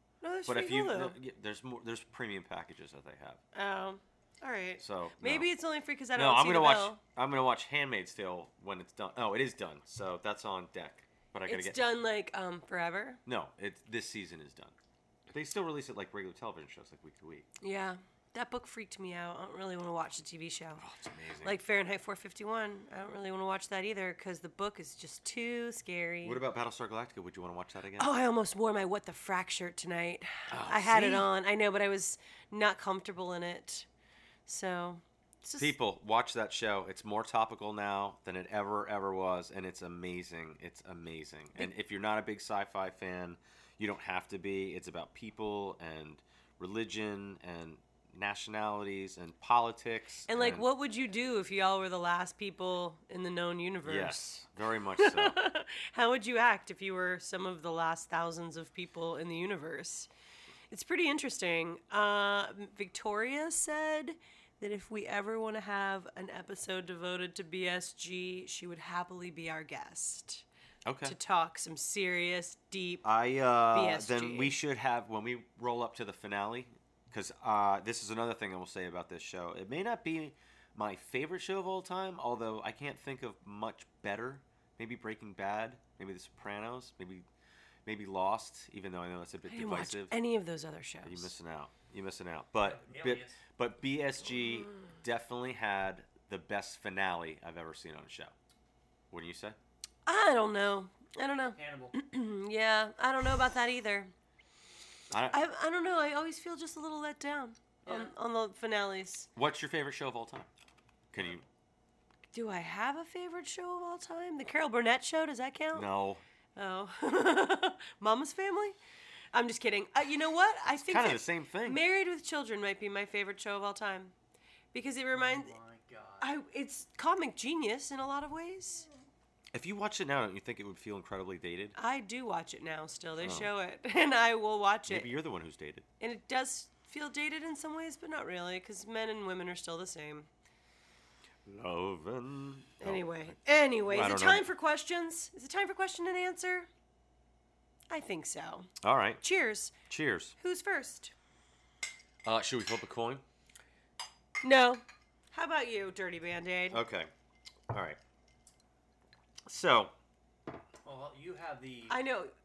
No, there's But free if you Hulu. no, y- there's more there's premium packages that they have. Oh, all right. So no. maybe it's only free because I don't. no. see I'm gonna the watch. bill. I'm gonna watch Handmaid's Tale when it's done. Oh, it is done. So that's on deck. But I gotta It's get done like um forever. no. It's this season is done. They still release it like regular television shows, like week to week. Yeah, that book freaked me out. I don't really want to watch the TV show. Oh, it's amazing. Like Fahrenheit 451, I don't really want to watch that either because the book is just too scary. what about Battlestar Galactica? Would you want to watch that again? Oh, I almost wore my What the Frack shirt tonight. I had it Oh, see? on. I know, but I was not comfortable in it. So, it's just, People, watch that show. It's more topical now than it ever, ever was, and it's amazing. It's amazing. And if you're not a big sci fi fan, you don't have to be. It's about people and religion and nationalities and politics. and like, what would you do if y'all were the last people in the known universe? Yes, very much so. How would you act if you were some of the last thousands of people in the universe? It's pretty interesting. Uh, Victoria said that if we ever want to have an episode devoted to BSG, she would happily be our guest Okay. to talk some serious, deep. I uh, BSG. then we should have when we roll up to the finale because uh, this is another thing I will say about this show. It may not be my favorite show of all time, although I can't think of much better. Maybe Breaking Bad, maybe The Sopranos, maybe maybe Lost. Even though I know it's a bit I didn't watch divisive, any of those other shows. you're missing out. You're missing out. But but, Alias. but BSG definitely had the best finale I've ever seen on a show. What do you say? I don't know. I don't know. Mm, Hannibal. Yeah, I don't know about that either. I, I, I don't know. I always feel just a little let down on, on the finales. what's your favorite show of all time? Can you? Do I have a favorite show of all time? The Carol Burnett show? Does that count? No. Oh, Mama's Family. I'm just kidding. Uh, you know what? I think Kind of that the same thing. Married with Children might be my favorite show of all time because it Oh reminds. my god. I, it's comic genius in a lot of ways. If you watch it now, don't you think it would feel incredibly dated? I do watch it now. Still, they show it, and I will watch it. Oh. Maybe you're the one who's dated. and it does feel dated in some ways, but not really, because men and women are still the same. Love and Anyway, anyway, I is it don't know. time for questions? Is it time for question and answer? I think so. All right. Cheers. Cheers. Who's first? Uh, should we flip a coin? No. How about you, Dirty Band Aid? Okay. All right. So Well, you have the I know.